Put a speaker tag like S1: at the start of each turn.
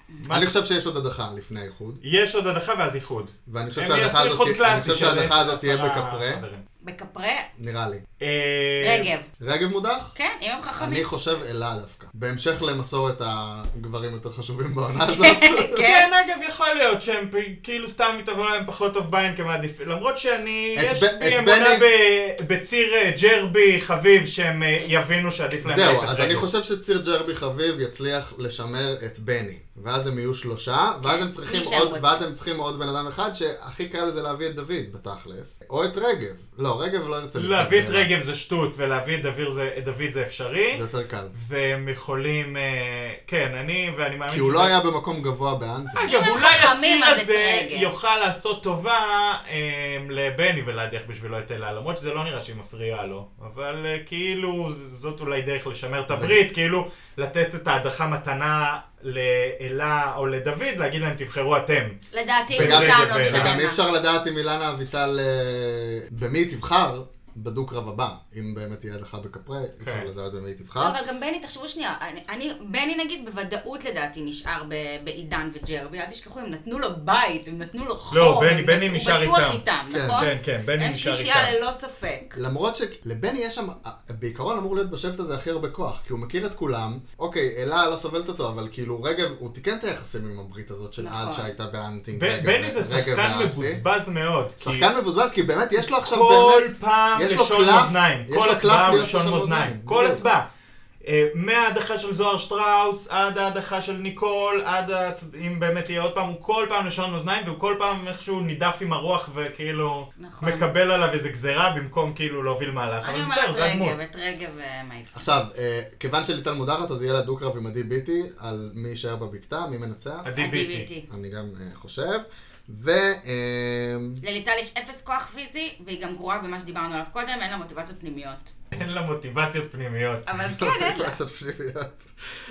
S1: מה-
S2: אני חושב שיש עוד הדחה לפני האיחוד,
S1: יש עוד הדחה ואז איחוד.
S2: ואני חושב
S1: הם
S2: שההדחה
S1: יעשו
S2: הזאת
S1: איחוד
S2: אני
S1: קלאסי
S2: חושב
S1: של
S2: שההדחה הזאת תהיה
S1: עשרה
S2: בקפרה,
S1: חברים.
S3: בקפרה,
S2: נראה לי.
S1: אה,
S3: רגב.
S2: רגב מודח?
S3: כן, אם הם
S2: אני
S3: חכמים.
S2: חושב אלה דווקא. בהמשך למסורת הגברים יותר חשובים בעונה הזאת.
S3: כן.
S1: כן, אגב, יכול להיות שהם פ- כאילו סתם תבוא להם פחות טוב ביין כמעדיף, למרות שאני,
S2: את
S1: יש
S2: ב- את
S1: לי אמונה
S2: בני-
S1: ב- בציר אה, ג'רבי חביב שהם אה, יבינו שעדיף להם
S2: זהו,
S1: להעיף את
S2: אז
S1: רגב.
S2: אני חושב שציר ג'רבי חביב יצליח לשמר את בני. ואז הם יהיו שלושה, ואז הם צריכים
S3: מי שהם
S2: עוד,
S3: רוצים.
S2: ואז הם צריכים עוד בן אדם אחד, שהכי קל זה להביא את דוד, בתכלס. או את רגב. לא, רגב לא ירצה
S1: להביא את
S2: להתחתן.
S1: רגב זה שטות, ולהביא את דוד זה- את דוד זה אפשרי,
S2: זה יותר קל.
S1: והם יכולים, אה, כן, אני, ואני מאמין
S2: כי הוא
S1: שזה-
S2: לא היה במקום גבוה באנטי.
S3: אה,
S1: אגב,
S3: אם הם
S1: אולי
S3: חכמים,
S1: הציר
S3: אז את
S1: הזה
S3: רגב.
S1: יוכל לעשות טובה אה, לבני ולהדיח בשבילו את אלה, למרות שזה לא נראה שהיא מפריעה לו, אבל אה, כאילו ז- זאת אולי דרך לשמר את הברית, כאילו לתת את ההדחה מתנה לאלה או לדוד, להגיד להם תבחרו אתם.
S3: לדעתי,
S2: וגם-
S3: איתם לא
S1: וגם
S3: משנה
S2: שגם
S3: מה.
S2: אי אפשר לדעת אם אילנה אביטל, אה, במי היא תבחר בדו-קרב הבא. אם באמת תהיה לך בכפרי, אי אפשר
S1: כן.
S2: לדעת במי היא תבחר.
S3: לא, אבל גם בני, תחשבו שנייה, אני, אני, בני נגיד בוודאות לדעתי נשאר ב, בעידן וג'רבי, אל תשכחו, הם נתנו לו בית, הם נתנו לו חום.
S1: לא, בני-
S3: הם-
S1: בני
S3: הוא
S1: נשאר
S3: בטוח
S1: איתם.
S3: איתם,
S2: כן,
S3: נכון?
S1: כן, כן, בני נשאר
S3: הם שלישייה
S1: איתם.
S3: ללא ספק.
S2: למרות שלבני יש שם, אה, בעיקרון אמור להיות בשבט הזה הכי הרבה כוח, כי הוא מכיר את כולם. אוקיי, אלה לא סובלת אותו, אבל כאילו רגב, הוא תיקן את היחסים עם הברית הזאת של
S3: נכון.
S2: אז שהייתה באנטינג.
S1: ב-
S2: רגב
S1: בני
S2: ו-
S1: זה
S2: רגב
S1: שחקן
S2: ואסי.
S1: מבוזבז מאוד. כי-
S2: שחקן מבוזבז, כי באמת יש לו עכשיו
S1: כל
S2: באמת...
S1: פעם
S2: יש לו
S1: לשון
S2: קלף-
S1: מאזניים,
S2: יש
S1: כל
S2: לו
S1: הצבעה
S2: קלף
S1: הוא
S2: להיות
S1: לשון
S2: לשון
S1: מאזניים,
S2: מאזניים,
S1: כל
S2: בדיוק.
S1: הצבעה. אה, מההדחה של זוהר שטראוס, עד ההדחה של ניקול, עד הצ... אם באמת יהיה עוד פעם, הוא כל פעם לשון מאזניים, והוא כל פעם איכשהו נידף עם הרוח וכאילו...
S3: נכון.
S1: מקבל עליו איזה גזירה במקום כאילו להוביל מהלך.
S3: אני
S1: אבל
S3: אומרת
S1: בסדר, זה הדמות.
S3: רגב, את רגב אה, מעיפה.
S2: עכשיו, אה, כיוון שליטל מודחת, אז יהיה לה דו-קרב עם עדי ביטי, על מי יישאר בבקתה, מי מנצח.
S1: עדי ביטי.
S3: ה-DBT.
S2: אני גם אה, חושב. ו... אה,
S3: לליטל יש אפס כוח פיזי, והיא גם גרועה במה שדיברנו עליו קודם, אין לה מוטיבציות פנימיות.
S1: אין לה מוטיבציות פנימיות.
S3: אבל כן, אין לה.
S2: לעשות פנימיות.